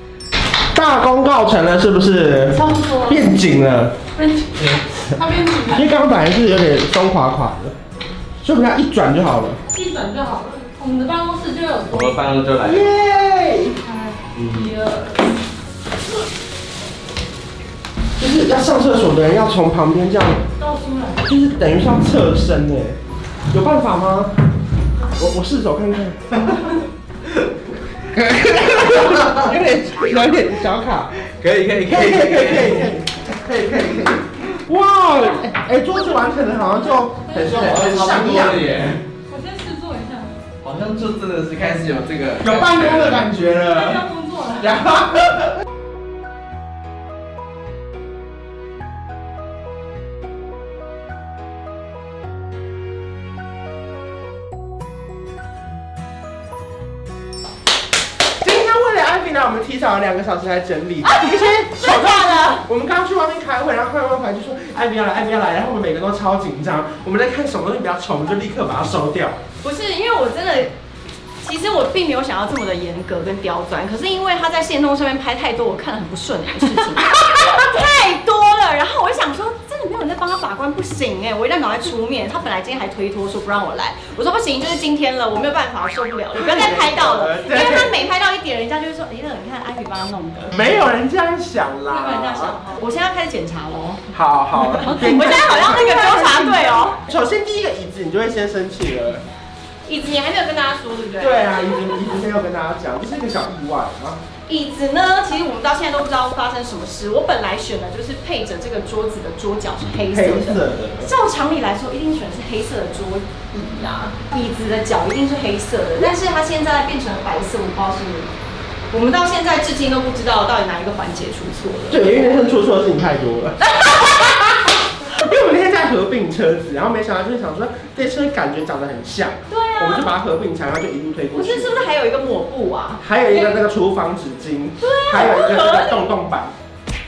大功告成了，是不是？差不多。变紧了，他边紧因为刚刚本来是有点松垮垮的，所以我们要一转就好了。一转就好了。我们的办公室就有我们翻了就来。耶！一二，就是要上厕所的人要从旁边这样，到出来。就是等于是要侧身哎，有办法吗？我我试走看 看。有点有点小卡，可以可以可以可以可以可以可以可以可以可以。哇，哎、哎桌子完成了，好像就很像很像样，耶，我先试做一下，好像就真的是开始有这个有办公的感觉不了。要工作了。然后，今天为了安平呢，我们提早了两个小时来整理。啊，你先手到了。我们刚刚去外面开会，然后开完会就说艾米要来，艾米要来，然后我们每个都超紧张。我们在看什么东西比较丑，我们就立刻把它收掉。不是，因为我真的，其实我并没有想要这么的严格跟刁钻，可是因为他在线动上面拍太多我看了很不顺眼的事 情，太多了。然后我就想说，真的没有人在帮他把关，不行哎、我一定要赶快出面。他本来今天还推脱说不让我来，我说不行，就是今天了，我没有办法，受不了了，不要再拍到 了，因对为他每拍到一点，人家就会说，哎、那你看艾比帮他弄的。没有人这样想不然这样想啦。好我现在要开始检查哦喽。好好，我 我现在好像那个纠察队哦，首先第一个椅子你就会先生气了。椅子你还没有跟大家说对不对？对啊，椅子椅子没有跟大家讲，就是一个小意外啊。椅子呢，其实我们到现在都不知道发生什么事。我本来选的就是配着这个桌子的桌角是黑色嗯黑色的，的，照常理来说一定选是黑色的桌椅啊，椅子的脚一定是黑色的，但是它现在变成白色，我不知道是，我们到现在至今都不知道到底哪一个环节出错了。对，因为那天出错的事情太多了。 因为我们那天在合并车子，然后没想到就是想说这车感觉长得很像，对我们就啊，把它合并起来，然后就一路推过不去是。是不是还有一个抹布啊？还有一个那个厨房纸巾，对啊，还有一个不合那理个洞洞板。